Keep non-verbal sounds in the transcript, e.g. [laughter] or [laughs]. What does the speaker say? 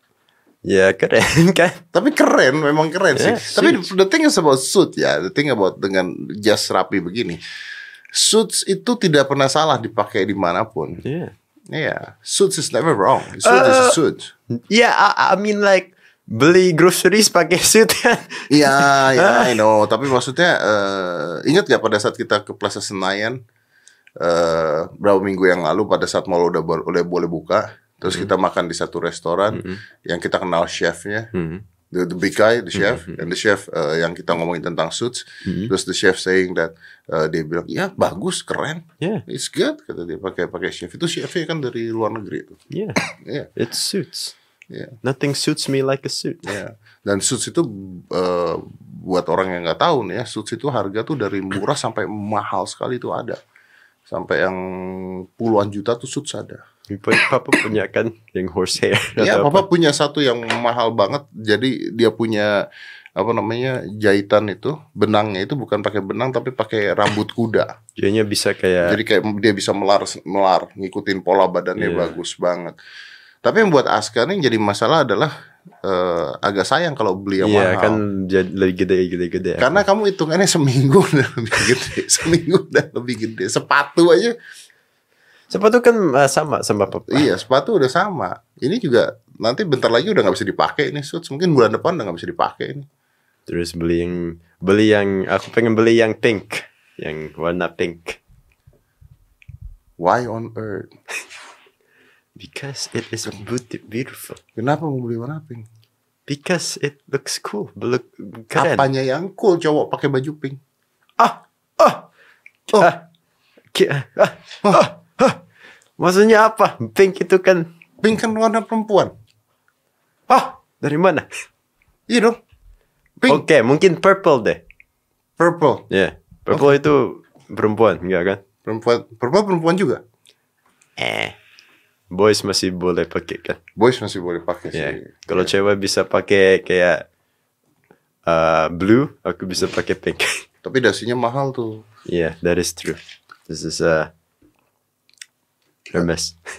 Ya keren [laughs] kan? Tapi keren, memang keren sih. Yeah, Tapi the thing is about suit ya, the thing about dengan jas rapi begini. Suits itu tidak pernah salah dipakai dimanapun. Iya. Iya, suits is never wrong. Suit is a Eh. suit. Ya, I, I mean like beli groceries pakai suit [laughs] kan? Iya, ya, I know. Tapi maksudnya eh, ingat gak pada saat kita ke Plaza Senayan eh berapa minggu yang lalu pada saat mall udah bol- boleh boleh buka, terus kita makan di satu restoran yang kita kenal chefnya, the, the big guy, the chef, and the chef eh, yang kita ngomongin tentang suits, terus the chef saying that eh, dia bilang ya bagus keren, Yeah. it's good kata dia pakai pakai chef itu chefnya kan dari luar negeri tuh, Yeah, Iya. it suits. Iya. Nothing suits me like a suit. Ya. Dan suits itu eh, buat orang yang nggak tahu nih ya, suits itu harga tuh dari murah sampai mahal sekali itu ada. Sampai yang puluhan juta tuh suits ada. Pu- Papa punya kan yang horsehair. [laughs] Iya, atau apa. papa punya satu yang mahal banget. Jadi dia punya apa namanya jahitan itu benangnya itu bukan pakai benang tapi pakai rambut kuda. Jadinya bisa kayak Jadi kayak dia bisa melar melar ngikutin pola badannya Iya. bagus banget. Tapi yang buat Aska nih jadi masalah adalah eh, agak sayang kalau beli yang Iya mahal. kan jadi lebih gede-gede. Karena kamu hitungannya seminggu [laughs] udah lebih gede, seminggu udah lebih gede. Sepatu aja, sepatu kan uh, sama sama papa. iya sepatu udah sama. Ini juga nanti bentar lagi udah nggak bisa dipakai ini suits. Mungkin bulan depan udah nggak bisa dipakai ini. Terus beli yang beli yang aku pengen beli yang pink, yang warna pink. Why on earth? Because it is beauti- beautiful. Kenapa mau beli warna pink? Because it looks cool, look keren. Apanya yang cool cowok pakai baju pink? Ah, ah, Oh. ah, ki- ah, ah, ah. Maksudnya apa? Pink itu kan Pink kan warna perempuan. ah dari mana? Iya dong. Pink, Oke, mungkin purple deh. purple, Ya, purple itu perempuan, enggak kan? perempuan, purple perempuan juga. Eh. Boys masih boleh pakai kan? Boys masih boleh pakai sih. Ya. Kalau cewek bisa pakai kayak uh, blue, aku bisa pakai pink. [laughs] Tapi dasinya mahal tuh. yeah, that is true. This is uh, Hermes.